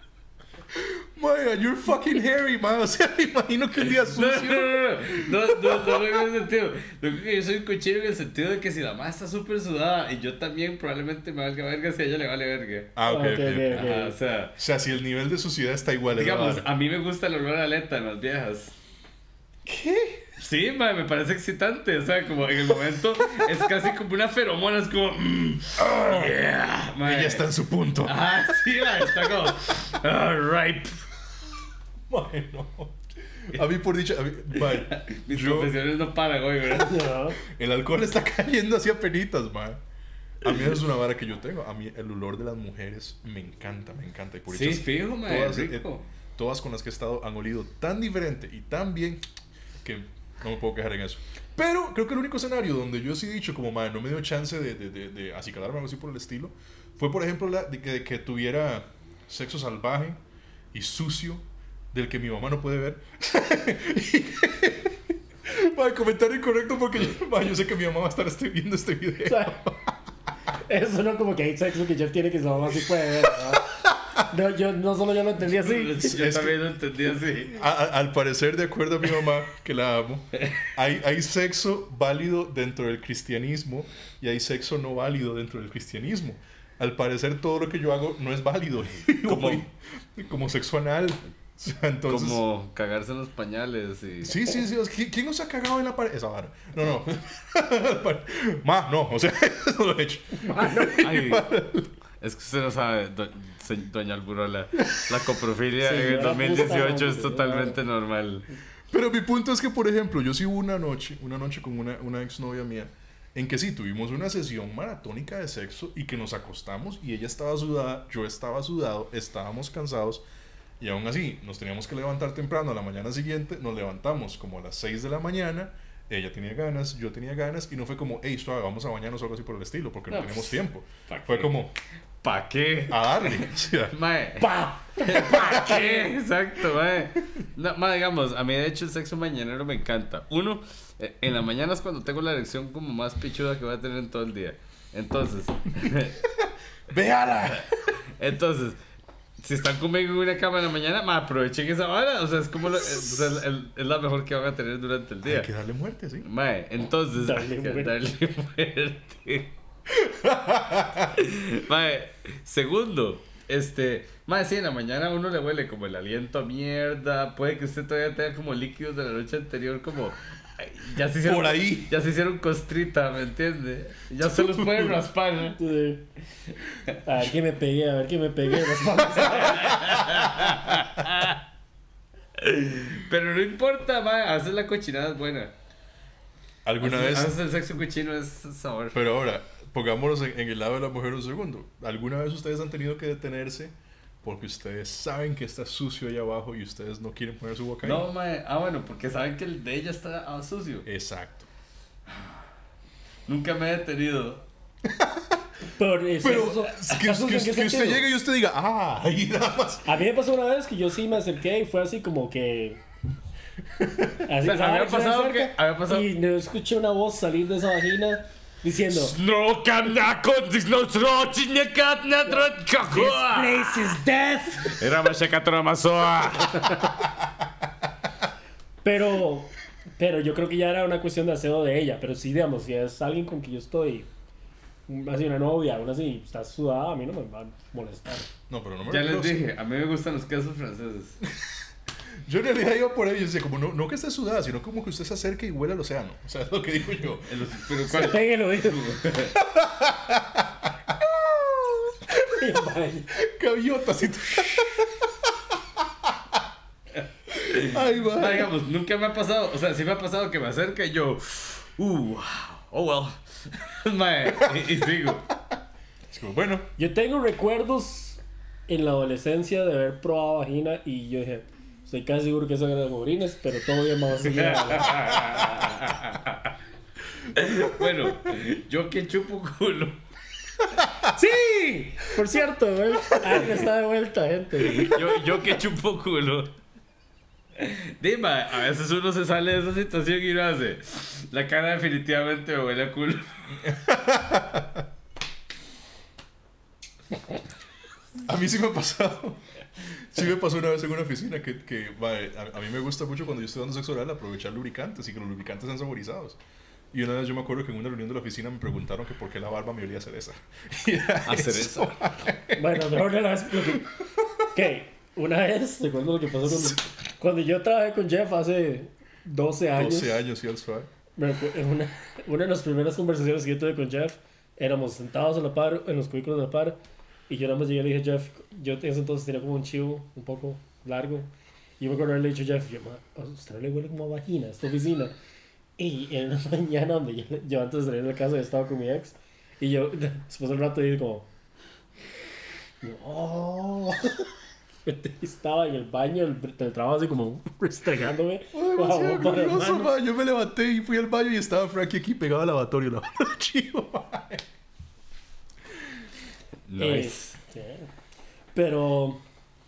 Maya, you're fucking hairy, man. O sea, me imagino que un día No, no, sucio. no, no, no, no, no, no, en ese sentido. Lo que yo soy un cochino en el sentido de que si la madre está súper sudada y yo también probablemente me valga verga si a ella le vale verga. Ah, ok, Ah, ok, ok, ok. ok. Ajá, o sea, O sea, si el nivel de suciedad está igual. es la digamos, vara. a mí me gusta el olor a aleta en las viejas. ¿Qué? Sí, mae, me parece excitante. O sea, como en el momento es casi como una feromona, es como. mm, oh, yeah, mae. Ella está en su punto. Ah, sí, mae, está como. ah, ripe. Bueno. A mí por dicho, a mí, mae, Mis yo- profesiones no paran hoy, ¿verdad? No, el alcohol está cayendo hacia penitas, man. A mí es una vara que yo tengo. A mí el olor de las mujeres me encanta, me encanta. Y por Sí, dichas, fijo, mae, eh, rico. todas con las que he estado han olido tan diferente y tan bien que no me puedo quejar en eso. Pero creo que el único escenario donde yo sí he dicho, como, madre, no me dio chance de, de, de, de acicalarme o algo así por el estilo, fue, por ejemplo, la de que, de que tuviera sexo salvaje y sucio del que mi mamá no puede ver. Mae, comentario incorrecto porque yo, mae, yo sé que mi mamá va a estar este- viendo este video. o sea, eso no como que hay sexo que ya tiene que su mamá sí puede ver. No, No, yo no solo yo lo entendí así. Yo Es que- también lo entendí así. A- a- al parecer, de acuerdo a mi mamá, que la amo, hay, hay sexo válido dentro del cristianismo y hay sexo no válido dentro del cristianismo. Al parecer, todo lo que yo hago no es válido. Como- Como, como sexo anal. O sea, entonces... Como cagarse en los pañales y. Sí, sí, sí. o sea, ¿qui- ¿Quién nos ha cagado en la pared? Esa vara. No, no. Más, no. O sea, eso lo he hecho. Ay, es que usted no sabe, do- se- doña Alburola. La coprofilia Sí, en el ahora 2018 es justamente, totalmente normal. Pero mi punto es que, por ejemplo, yo sí hubo una noche, una noche con una, una exnovia mía, en que sí tuvimos una sesión maratónica de sexo y que nos acostamos y ella estaba sudada, yo estaba sudado, estábamos cansados Y aún así, nos teníamos que levantar temprano a la mañana siguiente, nos levantamos como a las 6 de la mañana, ella tenía ganas, yo tenía ganas, y no fue como, hey, suave, vamos a bañarnos o algo así por el estilo, porque no, No, tenemos pues, tiempo. ¿pa' Fue qué? como, ¿Para qué? a darle. o sea, Mae, ¡Pa! ¿Para qué? Exacto, mae. No, mae, digamos, a mí de hecho el sexo mañanero me encanta. Uno, eh, en la mañana es cuando tengo la erección como más pichuda que voy a tener en todo el día. Entonces, ¡Véala! entonces, si están conmigo en una cama en la mañana, mae, aprovechen esa hora. O sea, es como lo- es, o sea, el- el- es la mejor que van a tener durante el Hay día. que darle muerte, sí. Mae, entonces, Dale hay que muerte. darle muerte. Mae, segundo, este, mae, sí, en la mañana a uno le huele como el aliento a mierda, puede que usted todavía tenga como líquidos de la noche anterior como ay, ya se hicieron Por ahí. ya se hicieron costrita, ¿me entiende? Ya se los pueden raspar. ¿no? Sí. A ver qué me pegué, a ver qué me pegué. Pero no importa, mae, a veces la cochinada es buena. Alguna a veces, a vez. veces el sexo cochino es sabor. Pero ahora, pongámonos en, en el lado de la mujer un segundo. ¿Alguna vez ustedes han tenido que detenerse porque ustedes saben que está sucio ahí abajo y ustedes no quieren poner su boca ahí? No, mae, ah bueno, porque saben que el de ella está ah, sucio. Exacto. Nunca me he detenido. Pero, eh, Pero eso- es que, ¿acaso que- en qué que usted sentido? llegue y usted diga, ah, ahí nada más. A mí me pasó una vez que yo sí me acerqué y fue así como que. Así, O sea, había ah, se me pasado acerca, que- había pasado- Y no escuché una voz salir de esa vagina diciendo: No, Place is death. Era Pero, pero yo creo que ya era una cuestión de aseo de ella. Pero sí, digamos, si es alguien con quien yo estoy, un- así una novia, aún así, está sudada, a mí no me va a molestar. No, pero no me Ya les refiero a- dije, a mí me gustan los quesos franceses. Yo en realidad iba por ahí y decía, como no, no que esté sudada, sino como que usted se acerque y huele al océano. O sea, es lo que digo yo. En los- Pero ¿cuál? Pega el oído. Vaya. Gaviotas y tú. Ay, Ah, va. digamos, nunca me ha pasado. O sea, sí me ha pasado que me acerca y yo. Uh, wow, oh well. Mae, y, y sigo. Es como, bueno, Yo tengo recuerdos en la adolescencia de haber probado vagina y yo dije, estoy casi seguro que son eran orines, pero todo bien vamos a seguir. adelante". Bueno, yo que chupo culo. ¡Sí! Por cierto, güey, alguien está de vuelta, gente. Yo, yo que chupo culo. Dime, a veces uno se sale de esa situación y uno hace. La cara definitivamente me huele a culo. a mí sí me ha pasado. Sí me pasó una vez en una oficina que, que mae, a, a mí me gusta mucho cuando yo estoy dando sexo oral aprovechar lubricantes y que los lubricantes sean saborizados. Y una vez yo me acuerdo que en una reunión de la oficina me preguntaron que por qué la barba me olía a cereza. Y era A cereza. eso. Bueno, mejor no la vez. Ok, una vez, recuerdo lo que pasó cuando, cuando yo trabajé con Jeff hace 12 años. 12 años, sí, al suave. Me recu- pues, en una, una de las primeras conversaciones que yo tuve con Jeff, éramos sentados a la par, en los cubículos a la par, y yo nada más llegué y le dije, Jeff, yo en ese entonces tenía como un chivo un poco largo, y yo me acuerdo haberle dicho, Jeff, yo, "Ma, a usted no le huele como a vagina a esta oficina. Y en una mañana donde yo, yo antes de salir de la casa yo estaba con mi ex, y yo después de un rato dije como, no. Estaba en el baño del, del trabajo así como restregándome. Fue demasiado con las curioso, manos. ma. Yo me levanté y fui al baño y estaba Frankie aquí pegado al lavatorio. La chivo, ma. Eh, sí. Pero